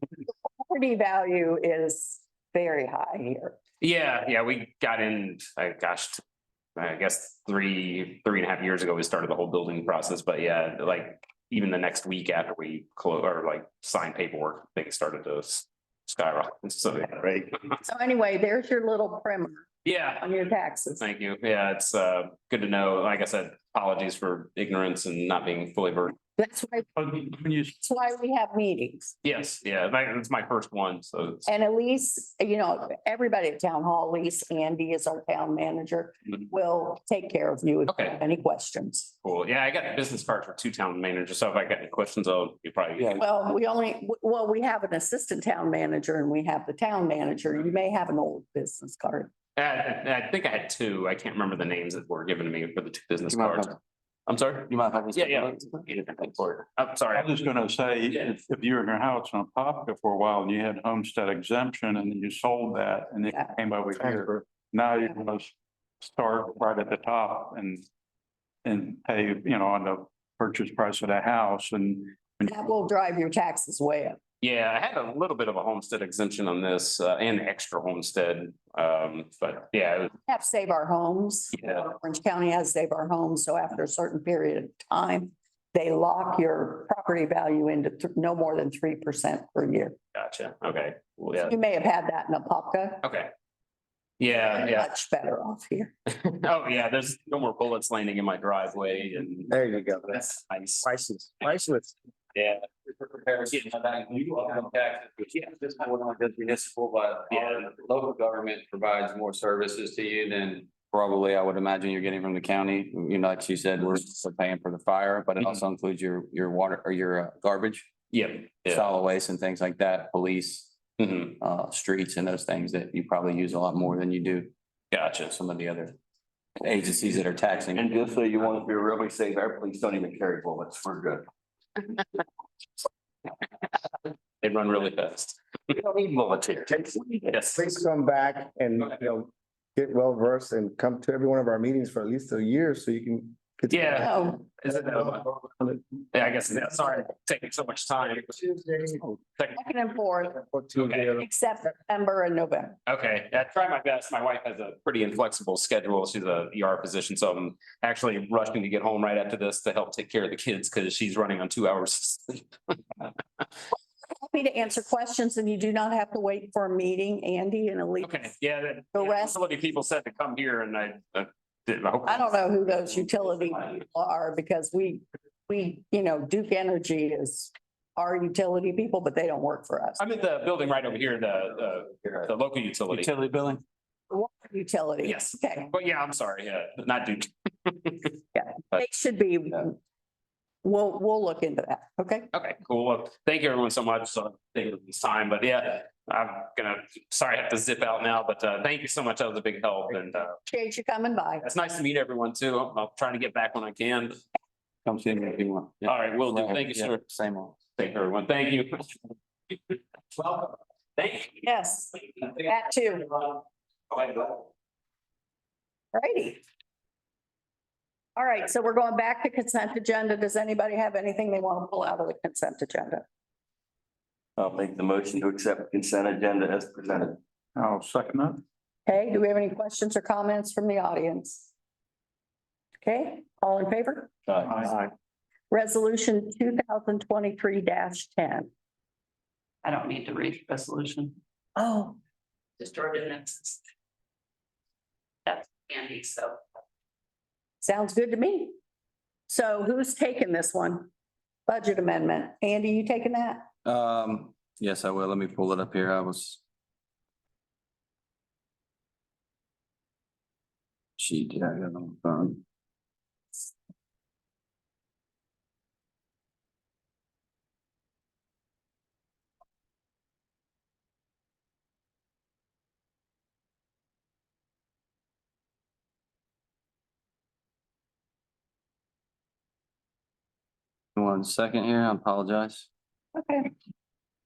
Property value is very high here. Yeah, yeah, we got in, uh, gosh, t- I guess three, three and a half years ago, we started the whole building process, but yeah, like even the next week after we close or like sign paperwork, things started to s- skyrocket. So, yeah, right? So anyway, there's your little primer Yeah, on your taxes. thank you. Yeah, it's uh good to know. Like I said, apologies for ignorance and not being fully versed. That's why, When Oh, you, that's why we have meetings. Yes, yeah, that- it's my first one, so it's- And Elise, you know, everybody at town hall, Elise, Andy is our town manager, will take care of you if you have any questions. cool. Yeah, I got a business card for two town managers, so if I got any questions, I'll, you probably. Yeah. Well, we only, well, we have an assistant town manager and we have the town manager. You may have an old business card. Uh, I I think I had two. I can't remember the names that were given to me for the two business You might cards. have- I'm sorry. You might have. Yeah, yeah. I'm sorry. I was gonna say, if, if you were in your house in Apopka for a while and you had homestead exemption and then you sold that and it Yeah. came over here. Now you're gonna start right at the top and, and pay, you know, on the purchase price of the house and. That will drive your taxes way up. Yeah, I had a little bit of a homestead exemption on this uh, and extra homestead. Um, but yeah, it was- We Have Save Our Homes. Yeah. Orange County has Save Our Homes, so after a certain period of time, they lock your property value into th- no more than three percent per year. gotcha. Okay. Well, yeah. You may have had that in Apopka. Okay. Yeah, Uh, yeah. Much better off here. Oh, yeah, there's no more bullets landing in my driveway and There you go. That's that's nice. priceless, priceless. Yeah. This one on this Mm-hmm. municipal, but Yeah. our local government provides more services to you than probably I would imagine you're getting from the county. You know, like you said, we're still paying for the fire, but it also Mm-hmm. includes your, your water or your uh, garbage, Yeah. Yeah. solid waste and things like that, police, Mhm. uh, streets and those things that you probably use a lot more than you do Gotcha. to some of the other agencies that are taxing. And just so you want to be really safe, our police don't even carry bullets. We're good. They run really fast. We don't need bullets here. Yes. Please come back and, you know, get well versed and come to every one of our meetings for at least a year so you can. get to- Yeah. Oh, Is it, uh, yeah, I guess, yeah, sorry, taking so much time. Tuesday, second and fourth, or Tuesday. except September and November. Okay, I try my best. My wife has a pretty inflexible schedule. She's a ER physician, so I'm actually rushing to get home right after this to help take care of the kids because she's running on two hours. of sleep. Happy to answer questions and you do not have to wait for a meeting, Andy and Elise. Okay, yeah. that- The yeah, rest- So many people said to come here and I, I didn't. hope- I don't know who those utility people are because we, we, you know, Duke Energy is our utility people, but they don't work for us. I'm in the building right over here, the, the, the local utility. Utility billing? Water Utility. Yes. Okay, But yeah, I'm sorry, yeah, not Duke. they should be, we'll, we'll look into that, okay? Okay, cool. Well, thank you everyone so much. So thank you for this time, but yeah, I'm gonna, sorry, I have to zip out now, but uh, thank you so much. That was a big help and uh, Appreciate you coming by. it's nice to meet everyone too. I'm I'm trying to get back when I can. Come see me if you want. All right, will do. Thank you, Yeah, sir. Same old. Thank you, everyone. Thank you. Welcome. Thank you. Yes, that too. Righty. All right, so we're going back to consent agenda. Does anybody have anything they want to pull out of the consent agenda? I'll make the motion to accept consent agenda as presented. I'll second that. Okay, do we have any questions or comments from the audience? Okay, all in favor? Aye. Resolution two thousand twenty-three ten. I don't need to read the resolution, Oh, just ordinances. That's Andy, so sounds good to me. So who's taking this one? Budget amendment. Andy, you taking that? Um, yes, I will. Let me pull it up here. I was. She did, I got it on the phone. One second here, I apologize. Okay.